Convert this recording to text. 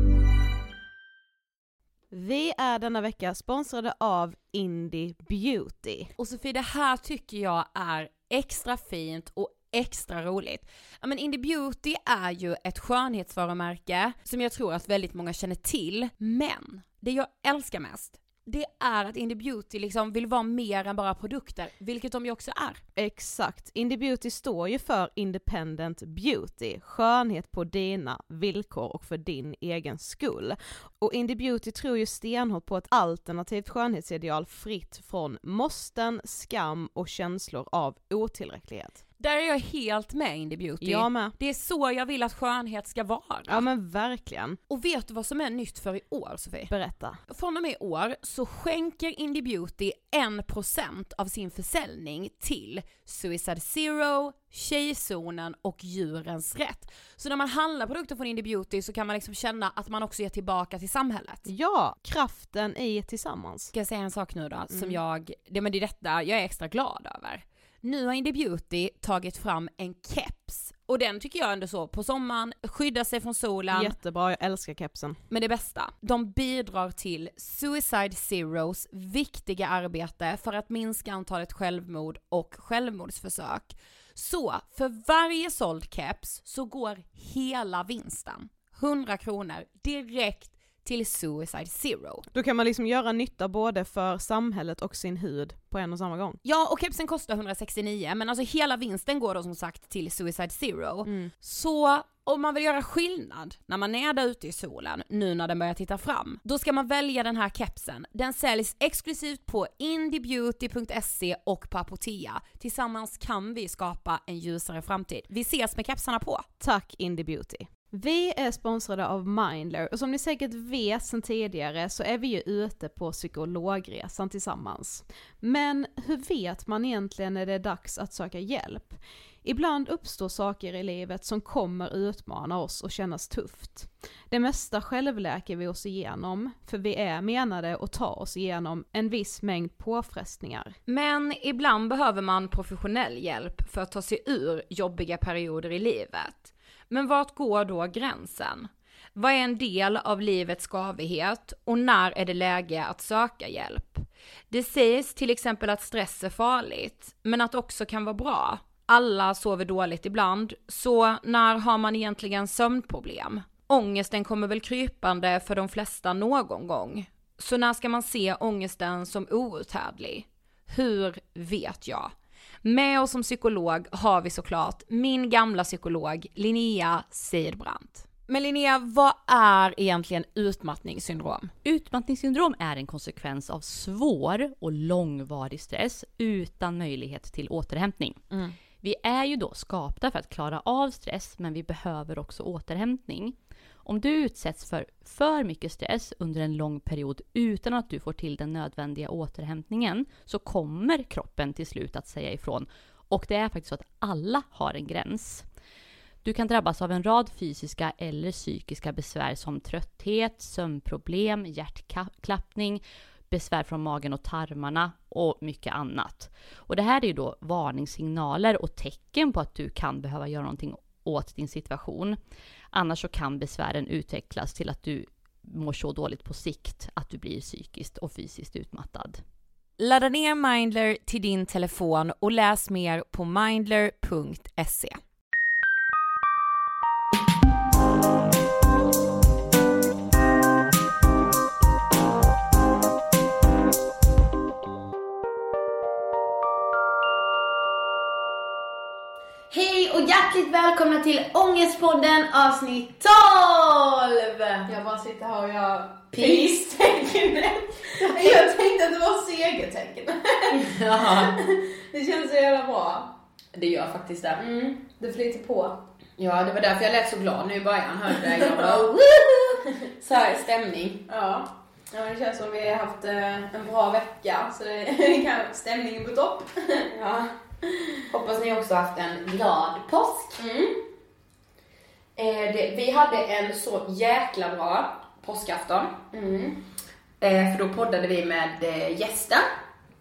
Vi är denna vecka sponsrade av Indie Beauty. Och Sofie, det här tycker jag är extra fint och extra roligt. Ja men Indie Beauty är ju ett skönhetsvarumärke som jag tror att väldigt många känner till, men det jag älskar mest det är att Indie Beauty liksom vill vara mer än bara produkter, vilket de ju också är. Exakt. Indie Beauty står ju för Independent Beauty, skönhet på dina villkor och för din egen skull. Och Indie Beauty tror ju stenhårt på ett alternativt skönhetsideal fritt från måsten, skam och känslor av otillräcklighet. Där är jag helt med Indie Beauty. Jag med. Det är så jag vill att skönhet ska vara. Ja men verkligen. Och vet du vad som är nytt för i år Sofie? Berätta. Från och med i år så skänker Indie Beauty 1% av sin försäljning till Suicide Zero, Tjejzonen och Djurens Rätt. Så när man handlar produkter från Indie Beauty så kan man liksom känna att man också ger tillbaka till samhället. Ja, kraften i tillsammans. Ska jag säga en sak nu då, Mm. som jag, det, men det är detta jag är extra glad över. Nu har Indie Beauty tagit fram en keps och den tycker jag ändå så på sommaren, skyddar sig från solen. Jättebra, jag älskar kepsen. Men det bästa, de bidrar till Suicide Zeros viktiga arbete för att minska antalet självmord och självmordsförsök. Så för varje såld keps så går hela vinsten, 100 kronor, direkt till Suicide Zero. Då kan man liksom göra nytta både för samhället och sin hud på en och samma gång. Ja, och kepsen kostar 169 men alltså hela vinsten går då som sagt till Suicide Zero. Mm. Så om man vill göra skillnad när man är där ute i solen, nu när den börjar titta fram, då ska man välja den här kepsen. Den säljs exklusivt på indiebeauty.se och på Apotea. Tillsammans kan vi skapa en ljusare framtid. Vi ses med kepsarna på! Tack Indie Beauty. Vi är sponsrade av Mindler och som ni säkert vet sedan tidigare så är vi ju ute på psykologresan tillsammans. Men hur vet man egentligen när det är dags att söka hjälp? Ibland uppstår saker i livet som kommer utmana oss och kännas tufft. Det mesta självläker vi oss igenom, för vi är menade att ta oss igenom en viss mängd påfrestningar. Men ibland behöver man professionell hjälp för att ta sig ur jobbiga perioder i livet. Men vart går då gränsen? Vad är en del av livets skavighet och när är det läge att söka hjälp? Det sägs till exempel att stress är farligt, men att också kan vara bra. Alla sover dåligt ibland, så när har man egentligen sömnproblem? Ångesten kommer väl krypande för de flesta någon gång. Så när ska man se ångesten som outhärdlig? Hur vet jag? Med oss som psykolog har vi såklart min gamla psykolog Linnea Seidbrant. Men Linnea, vad är egentligen utmattningssyndrom? Utmattningssyndrom är en konsekvens av svår och långvarig stress utan möjlighet till återhämtning. Vi är ju då skapta för att klara av stress, men vi behöver också återhämtning. Om du utsätts för för mycket stress under en lång period utan att du får till den nödvändiga återhämtningen så kommer kroppen till slut att säga ifrån. Och det är faktiskt så att alla har en gräns. Du kan drabbas av en rad fysiska eller psykiska besvär som trötthet, sömnproblem, hjärtklappning, besvär från magen och tarmarna och mycket annat. Och det här är ju då varningssignaler och tecken på att du kan behöva göra någonting åt din situation. Annars så kan besvären utvecklas till att du mår så dåligt på sikt att du blir psykiskt och fysiskt utmattad. Ladda ner Mindler till din telefon och läs mer på mindler.se. hjärtligt välkomna till Ångestpodden avsnitt 12! Jag bara sitter här och gör Peace-tecknet. Jag tänkte att det var segertecken. Ja, Det känns så jävla bra. det gör faktiskt det. Mm, det flyter på. Ja, det var därför jag lät så glad nu i början. Hörde? Jag bara! Så här stämning. Ja. ja, det känns som vi har haft eh, en bra vecka så det kanske stämningen på topp. Ja. Hoppas ni också haft en glad påsk. Mm. Eh, det, vi hade en så jäkla bra påskafton. Mm. Eh, för då poddade vi med eh, gäster